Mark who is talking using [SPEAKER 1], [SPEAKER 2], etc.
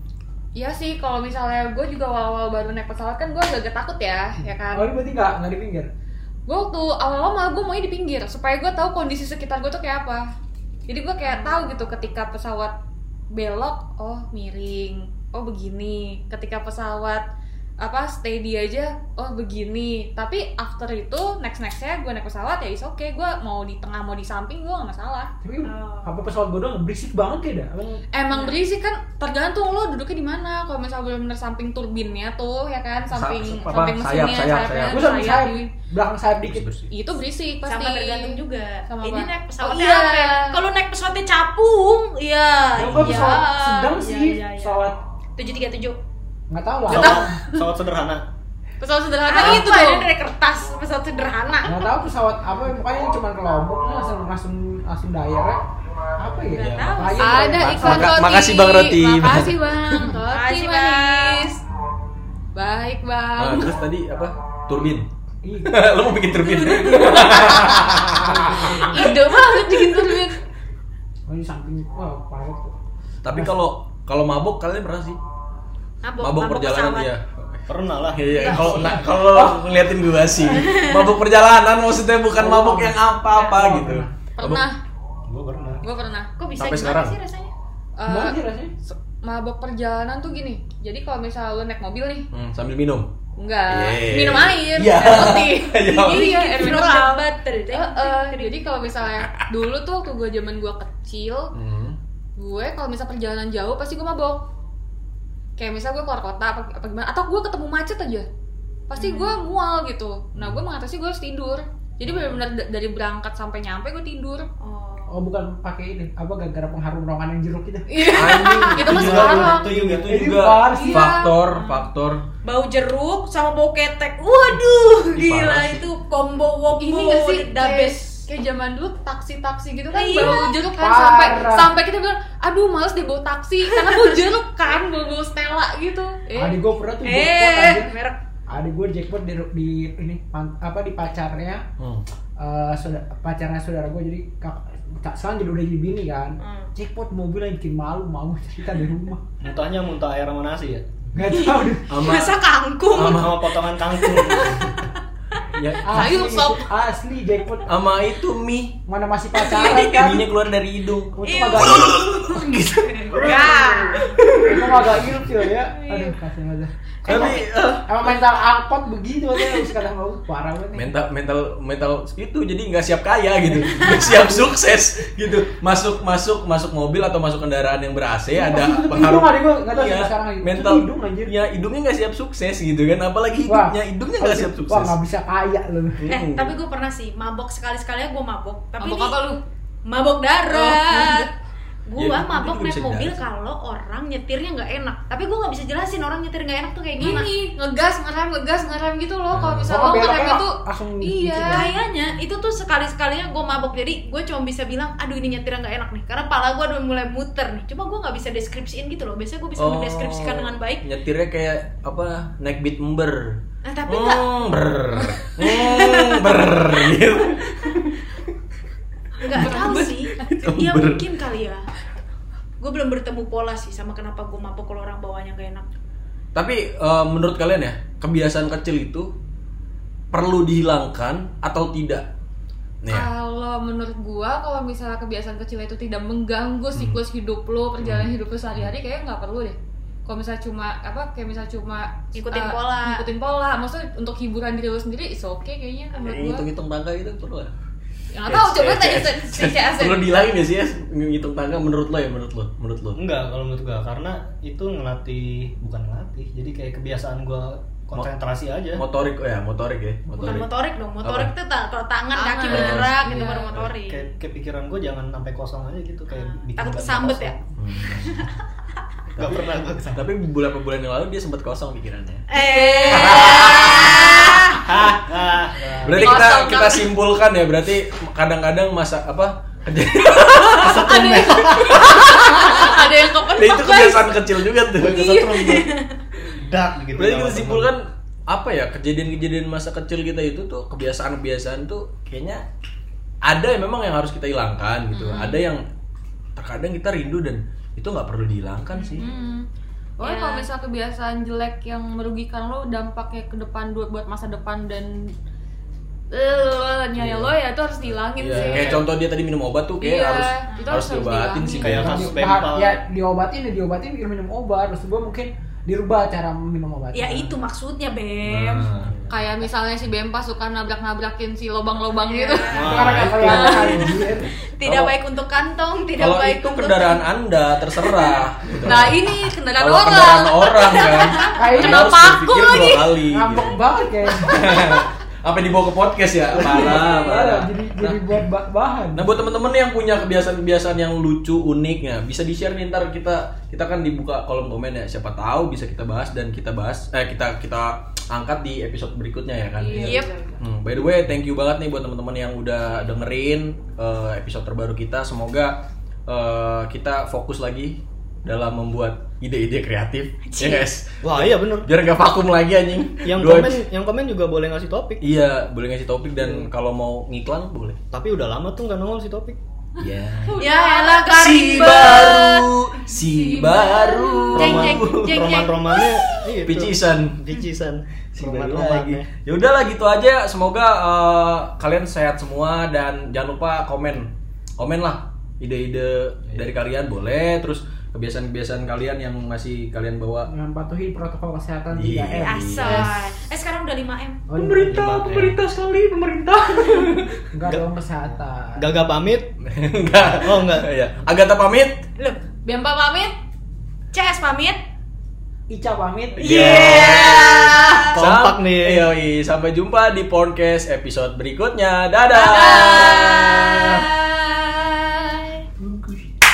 [SPEAKER 1] Iya sih, kalau misalnya gue juga awal-awal baru naik pesawat kan gue agak takut ya, ya kan.
[SPEAKER 2] oh lu berarti nggak nggak di pinggir
[SPEAKER 1] Gue waktu awal-awal malah gue maunya di pinggir supaya gue tahu kondisi sekitar gue tuh kayak apa. Jadi gue kayak tahu gitu ketika pesawat belok, oh miring, oh begini. Ketika pesawat apa steady aja, oh begini. Tapi after itu next nextnya gue naik pesawat ya is oke, gue mau di tengah mau di samping gue nggak masalah.
[SPEAKER 2] tapi
[SPEAKER 3] Oh.
[SPEAKER 2] apa pesawat gua doang berisik banget ya dah Emang-
[SPEAKER 4] Iya.
[SPEAKER 1] Emang berisik kan tergantung lo duduknya di mana. Kalau misalnya bener-bener samping turbinnya tuh ya kan, samping
[SPEAKER 4] Sa- apa?
[SPEAKER 1] samping
[SPEAKER 4] Sayap,
[SPEAKER 1] mesinnya,
[SPEAKER 4] sayap,
[SPEAKER 1] sayapnya,
[SPEAKER 4] sayap.
[SPEAKER 2] gua sampai
[SPEAKER 1] sayap.
[SPEAKER 2] sayap belakang sayap dikit
[SPEAKER 4] bersih
[SPEAKER 1] Itu berisik pasti.
[SPEAKER 3] Sama tergantung juga.
[SPEAKER 1] Sama
[SPEAKER 3] Ini
[SPEAKER 1] apa?
[SPEAKER 3] naik
[SPEAKER 1] Oh,
[SPEAKER 3] pesawatnya
[SPEAKER 1] iya.
[SPEAKER 3] apa? ya? Kalau naik pesawatnya capung, iya.
[SPEAKER 2] Ya, gua
[SPEAKER 3] iya.
[SPEAKER 2] pesawat sedang sih
[SPEAKER 3] Iya, iya,
[SPEAKER 2] pesawat
[SPEAKER 3] Tujuh tiga tujuh.
[SPEAKER 2] nggak tahu lah
[SPEAKER 5] Pesawat,
[SPEAKER 3] Iya.
[SPEAKER 5] pesawat sederhana.
[SPEAKER 1] Pesawat sederhana gitu
[SPEAKER 3] Apa
[SPEAKER 1] itu tuh.
[SPEAKER 3] Ini dari kertas pesawat sederhana.
[SPEAKER 2] nggak tahu pesawat apa pokoknya ini cuma ke Lombok ini langsung langsung langsung direct apa ya
[SPEAKER 3] Nggak tahu.
[SPEAKER 2] Layu,
[SPEAKER 1] Ada
[SPEAKER 2] Pak.
[SPEAKER 1] iklan
[SPEAKER 4] Iya, Maka-
[SPEAKER 1] roti.
[SPEAKER 4] makasih, Bang Roti.
[SPEAKER 1] Makasih Bang Roti
[SPEAKER 3] Makasih, Bang.
[SPEAKER 1] manis. Baik Bang.
[SPEAKER 4] Ah, terus tadi apa turbin
[SPEAKER 2] Ih,
[SPEAKER 4] lo mau bikin turbin
[SPEAKER 1] Ide banget bikin turbin.
[SPEAKER 2] Oh, di samping wah parah tuh.
[SPEAKER 4] Tapi kalau kalau mabuk kalian pernah sih?
[SPEAKER 3] Mabok,
[SPEAKER 4] Mabuk perjalanan
[SPEAKER 3] pesawat.
[SPEAKER 4] iya.
[SPEAKER 5] Pernah lah.
[SPEAKER 4] Iya, kalau nah, kalau ngeliatin gue sih. Mabuk perjalanan maksudnya bukan mabuk yang apa-apa gitu.
[SPEAKER 1] Pernah,
[SPEAKER 5] Gue pernah.
[SPEAKER 1] gue pernah.
[SPEAKER 3] Kok bisa
[SPEAKER 4] Sampai
[SPEAKER 3] gimana
[SPEAKER 4] sekarang.
[SPEAKER 3] sih rasanya?
[SPEAKER 1] Eh,
[SPEAKER 2] Gimana sih rasanya?
[SPEAKER 1] mabok perjalanan tuh gini. Jadi kalau misalnya lu naik mobil nih,
[SPEAKER 4] Mabuk- hmm, sambil minum.
[SPEAKER 1] enggak
[SPEAKER 4] Iya.
[SPEAKER 1] minum air,
[SPEAKER 4] Iya.
[SPEAKER 1] air putih.
[SPEAKER 4] Iya.
[SPEAKER 1] Iya, air
[SPEAKER 3] minum
[SPEAKER 1] mineral.
[SPEAKER 3] obat terus.
[SPEAKER 1] Eh, eh, jadi kalau misalnya dulu tuh waktu gue zaman gue kecil,
[SPEAKER 4] Hmm.
[SPEAKER 1] gue kalau misal perjalanan jauh pasti gue mabok kayak misal gue keluar kota apa, apa gimana atau gue ketemu macet aja pasti
[SPEAKER 2] Hmm.
[SPEAKER 1] gue mual gitu nah gue mengatasi gue harus tidur jadi benar-benar da- dari berangkat sampai nyampe gue tidur
[SPEAKER 3] Oh.
[SPEAKER 2] Oh, bukan pakai ini. Apa gara-gara pengharum ruangan yang jeruk gitu. itu?
[SPEAKER 1] Eh.
[SPEAKER 4] Anjing,
[SPEAKER 1] itu mah
[SPEAKER 4] juga
[SPEAKER 1] sekarang
[SPEAKER 4] Itu juga, itu iya.
[SPEAKER 2] Ini
[SPEAKER 4] juga.
[SPEAKER 2] parah sih.
[SPEAKER 4] Faktor, faktor.
[SPEAKER 3] Bau jeruk sama bau ketek. Waduh,
[SPEAKER 4] Ih,
[SPEAKER 3] gila
[SPEAKER 4] parah sih.
[SPEAKER 3] itu combo wombo
[SPEAKER 1] ini gak sih
[SPEAKER 3] the
[SPEAKER 1] kayak,
[SPEAKER 3] best.
[SPEAKER 1] kayak zaman dulu taksi-taksi gitu kan
[SPEAKER 3] Iya.
[SPEAKER 1] bau jeruk kan
[SPEAKER 2] Parah.
[SPEAKER 1] sampai sampai kita bilang aduh males deh bau taksi karena bau jeruk kan bau bau stella gitu
[SPEAKER 2] Adik
[SPEAKER 1] eh
[SPEAKER 2] gue pernah tuh jackpot
[SPEAKER 3] Eh,
[SPEAKER 2] anjir.
[SPEAKER 3] merek.
[SPEAKER 2] Adik gue jackpot di, di ini pan- apa di pacarnya
[SPEAKER 4] Hmm.
[SPEAKER 2] eh saudara, pacarnya saudara gue jadi kak sekarang jadi udah jadi bini kan
[SPEAKER 3] Hmm.
[SPEAKER 2] jackpot mobil yang bikin malu mau cerita di rumah
[SPEAKER 5] Muntahnya muntah air sama nasi ya.
[SPEAKER 2] nggak tahu deh
[SPEAKER 4] Sama
[SPEAKER 3] Masa kangkung.
[SPEAKER 4] Sama-
[SPEAKER 5] Sama potongan kangkung.
[SPEAKER 4] ya,
[SPEAKER 2] asli,
[SPEAKER 1] Sayur sop.
[SPEAKER 2] asli jackpot
[SPEAKER 4] sama itu mie.
[SPEAKER 2] mana masih
[SPEAKER 4] Iya,
[SPEAKER 2] pacaran kan
[SPEAKER 4] Minyak keluar dari hidung.
[SPEAKER 2] untung agak ilfil
[SPEAKER 3] Ya.
[SPEAKER 2] untung agak ilfil
[SPEAKER 3] Iya.
[SPEAKER 2] ya aduh kasih aja
[SPEAKER 4] Tapi eh,
[SPEAKER 2] emang mental angkot begitu aja harus kadang mau parah banget nih.
[SPEAKER 4] mental mental mental itu jadi nggak siap kaya gitu nggak siap sukses gitu masuk masuk masuk mobil atau masuk kendaraan yang ber AC
[SPEAKER 2] Iya,
[SPEAKER 4] ada
[SPEAKER 2] Tutup
[SPEAKER 4] pengaruh
[SPEAKER 2] hidung ada gua, nggak tahu
[SPEAKER 4] Iya,
[SPEAKER 2] sampai sekarang lagi. Tutup
[SPEAKER 4] mental
[SPEAKER 2] hidung, anjir.
[SPEAKER 4] ya hidungnya nggak siap sukses gitu kan apalagi hidungnya hidungnya nggak siap
[SPEAKER 2] wah
[SPEAKER 4] sukses
[SPEAKER 2] nggak bisa kaya lu
[SPEAKER 3] Eh, tapi gue pernah sih mabok sekali-sekalinya gue mabok. Tapi
[SPEAKER 1] mabok
[SPEAKER 3] ini-
[SPEAKER 1] apa lu Oh,
[SPEAKER 3] mabok darat
[SPEAKER 4] Ya,
[SPEAKER 3] gua
[SPEAKER 4] itu-
[SPEAKER 3] mabok
[SPEAKER 4] itu
[SPEAKER 3] naik
[SPEAKER 4] bisa
[SPEAKER 3] mobil
[SPEAKER 4] dijelaskan.
[SPEAKER 3] kalau orang nyetirnya nggak enak tapi gua nggak bisa jelasin orang nyetir nggak enak tuh kayak gimana
[SPEAKER 1] gini ngegas ngerem ngegas ngerem gitu loh kalau
[SPEAKER 4] Hmm.
[SPEAKER 1] misalnya
[SPEAKER 2] Oh,
[SPEAKER 1] lo ngerem
[SPEAKER 2] beloknya
[SPEAKER 1] itu
[SPEAKER 2] langsung gitu.
[SPEAKER 1] iya
[SPEAKER 3] kayaknya itu tuh sekali sekalinya gua mabok jadi gua cuma bisa bilang aduh ini nyetirnya nggak enak nih karena pala gua udah mulai muter nih cuma gua nggak bisa deskripsiin gitu loh biasanya gua bisa
[SPEAKER 1] Oh.
[SPEAKER 3] mendeskripsikan dengan baik
[SPEAKER 4] Oh, nyetirnya kayak apa naik beat ember
[SPEAKER 3] nah, tapi
[SPEAKER 1] Oh.
[SPEAKER 3] nggak
[SPEAKER 4] Mm, ber Mm, ber gitu.
[SPEAKER 3] nggak tahu sih iya
[SPEAKER 4] Ber.
[SPEAKER 3] mungkin kali ya gue belum bertemu pola sih sama kenapa gue mabok kalau orang bawahnya nggak enak
[SPEAKER 4] Tapi eh, menurut kalian ya, kebiasaan kecil itu perlu dihilangkan atau tidak? Nih
[SPEAKER 3] Eh,
[SPEAKER 4] ya.
[SPEAKER 1] Kalau menurut gua, kalau misalnya kebiasaan kecil itu tidak mengganggu
[SPEAKER 4] Hmm.
[SPEAKER 1] siklus hidup lo, perjalanan hidup lo sehari-hari, kayaknya nggak perlu deh. Kalau misalnya cuma apa, kayak misalnya cuma
[SPEAKER 3] Ngikutin
[SPEAKER 1] eh,
[SPEAKER 3] pola.
[SPEAKER 1] ngikutin pola, maksudnya untuk hiburan diri lo sendiri, is oke kayaknya
[SPEAKER 4] Yang
[SPEAKER 1] menurut gua.
[SPEAKER 4] hitung-hitung tangga Ya itu gitu. perlu ya?
[SPEAKER 1] Yang nggak tahu, coba tanya si si CSN.
[SPEAKER 4] Perlu dihilangin ya sih ya, ngitung tangga menurut lo ya, menurut lo, menurut lo.
[SPEAKER 5] Enggak kalau menurut gua karena itu ngelatih bukan ngelatih. Jadi kayak kebiasaan gua konsentrasi aja.
[SPEAKER 4] Motorik, oh ya motorik ya,
[SPEAKER 3] bukan
[SPEAKER 4] motorik.
[SPEAKER 3] motorik dong motorik
[SPEAKER 4] Apa?
[SPEAKER 3] tuh ta- kalau tangan kaki
[SPEAKER 1] Tangan.
[SPEAKER 3] bergerak gitu
[SPEAKER 1] Iya.
[SPEAKER 3] baru motorik
[SPEAKER 5] Kayak kayak pikiran gua jangan sampai kosong aja gitu kayak bikin
[SPEAKER 3] Ah, takut
[SPEAKER 5] badan
[SPEAKER 3] kesambet
[SPEAKER 5] kosong.
[SPEAKER 3] ya
[SPEAKER 4] Hmm.
[SPEAKER 5] Nggak pernah gua kesambet.
[SPEAKER 4] Tapi beberapa bulan yang lalu dia sempat kosong pikirannya.
[SPEAKER 3] eh
[SPEAKER 5] Hah, hah, hah.
[SPEAKER 4] Berarti kita
[SPEAKER 1] Kosong,
[SPEAKER 4] kita
[SPEAKER 1] tapi-
[SPEAKER 4] simpulkan ya, berarti kadang-kadang masa apa?
[SPEAKER 1] Ada yang ada yang
[SPEAKER 4] Nah, itu
[SPEAKER 1] kepentok guys.
[SPEAKER 4] kebiasaan kecil juga tuh.
[SPEAKER 5] Gua
[SPEAKER 1] Iya.
[SPEAKER 5] kesetrum gua. Dak gitu.
[SPEAKER 4] Berarti
[SPEAKER 5] sama
[SPEAKER 4] kita
[SPEAKER 5] temen.
[SPEAKER 4] simpulkan apa ya kejadian-kejadian masa kecil kita itu tuh kebiasaan-kebiasaan tuh kayaknya ada yang memang yang harus kita hilangkan gitu. Ada yang terkadang kita rindu dan itu nggak perlu dihilangkan sih.
[SPEAKER 1] Hmm. Pokoknya
[SPEAKER 3] Ya.
[SPEAKER 1] kalau misalnya kebiasaan jelek yang merugikan lo, dampaknya ke depan buat buat masa depan dan eh
[SPEAKER 4] Iya.
[SPEAKER 1] nyanyi lo ya itu harus dihilangin
[SPEAKER 4] Iya,
[SPEAKER 1] sih.
[SPEAKER 4] Kayak contoh dia tadi minum obat tuh kayak
[SPEAKER 1] Iya,
[SPEAKER 4] harus
[SPEAKER 1] itu
[SPEAKER 4] harus
[SPEAKER 1] harus
[SPEAKER 4] diobatin
[SPEAKER 1] dihilangin.
[SPEAKER 4] sih Nah.
[SPEAKER 5] Kayak
[SPEAKER 4] kayaknya.
[SPEAKER 5] kasus
[SPEAKER 2] Bahar-
[SPEAKER 5] mental.
[SPEAKER 2] ya diobatin ya diobatin minum minum obat maksud gue mungkin dirubah cara minum obat
[SPEAKER 3] ya itu maksudnya bem
[SPEAKER 4] Nah,
[SPEAKER 1] Kayak misalnya si Bempa suka nabrak-nabrakin si lobang-lobang
[SPEAKER 4] Iya.
[SPEAKER 1] gitu.
[SPEAKER 2] karena
[SPEAKER 4] Ah,
[SPEAKER 2] nggak kelihatan anjir
[SPEAKER 3] tidak
[SPEAKER 4] Kalau-
[SPEAKER 3] baik untuk kantong tidak
[SPEAKER 4] Kalau
[SPEAKER 3] baik
[SPEAKER 4] itu
[SPEAKER 3] untuk
[SPEAKER 4] kendaraan Anda terserah. gitu.
[SPEAKER 1] Nah ini kendaraan
[SPEAKER 4] Kalau
[SPEAKER 1] orang.
[SPEAKER 4] kendaraan orang kan.
[SPEAKER 2] Kayaknya
[SPEAKER 4] Anda harus
[SPEAKER 1] kenapa aku
[SPEAKER 4] berpikir dua
[SPEAKER 1] lagi?
[SPEAKER 4] kali.
[SPEAKER 2] ngambek banget kayak
[SPEAKER 4] Apa yang dibawa ke podcast ya? Parah, parah.
[SPEAKER 2] Iya, jadi
[SPEAKER 4] Nah,
[SPEAKER 2] jadi buat ba- bahan
[SPEAKER 4] Nah buat temen-temen yang punya kebiasaan-kebiasaan yang lucu unik ya bisa di share nih ntar kita kita kan dibuka kolom komen ya siapa tahu bisa kita bahas dan kita bahas eh kita kita angkat di episode berikutnya ya kan.
[SPEAKER 5] Iya.
[SPEAKER 3] Yep.
[SPEAKER 4] Hmm, by the way thank you banget nih buat temen-temen yang udah dengerin eh, episode terbaru kita semoga eh, kita fokus lagi dalam membuat ide-ide kreatif ya guys
[SPEAKER 5] Wah, iya bener
[SPEAKER 4] biar nggak vakum lagi anjing.
[SPEAKER 5] Yang
[SPEAKER 4] Dua-
[SPEAKER 5] komen Iya. yang komen juga boleh ngasih topik.
[SPEAKER 4] Iya boleh ngasih topik dan kalau mau ngiklan boleh.
[SPEAKER 5] Tapi udah lama tuh nggak nongol si topik.
[SPEAKER 4] Ya.
[SPEAKER 3] ya elah
[SPEAKER 4] Si
[SPEAKER 3] karibet
[SPEAKER 4] baru, si baru.
[SPEAKER 3] Jeng, jeng, jeng,
[SPEAKER 5] roman
[SPEAKER 3] jeng.
[SPEAKER 5] romannya
[SPEAKER 4] Picisan.
[SPEAKER 5] picisan
[SPEAKER 4] Si
[SPEAKER 5] roman
[SPEAKER 4] baru
[SPEAKER 5] romannya
[SPEAKER 4] lagi. Ya udahlah gitu aja. Semoga eh, kalian sehat semua dan jangan lupa komen. Komen lah ide-ide dari kalian boleh. Terus kebiasaan-kebiasaan kalian yang masih kalian bawa.
[SPEAKER 2] Dengan patuhi protokol kesehatan
[SPEAKER 4] Iya.
[SPEAKER 2] 3M.
[SPEAKER 3] Asal. Eh sekarang udah 5M.
[SPEAKER 2] Oh, pemerintah,
[SPEAKER 5] Lima M.
[SPEAKER 2] sekali, pemerintah. Enggak dong kesehatan.
[SPEAKER 5] gagal pamit
[SPEAKER 4] enggak.
[SPEAKER 5] Oh, enggak.
[SPEAKER 4] Iya. Agatha pamit.
[SPEAKER 3] Loh, Bempa pamit. CS pamit.
[SPEAKER 2] Ica pamit.
[SPEAKER 4] Iya.
[SPEAKER 3] Yeah.
[SPEAKER 5] Kompak nih.
[SPEAKER 4] Yoi, sampai jumpa di podcast episode berikutnya. Dadah.
[SPEAKER 3] Bye.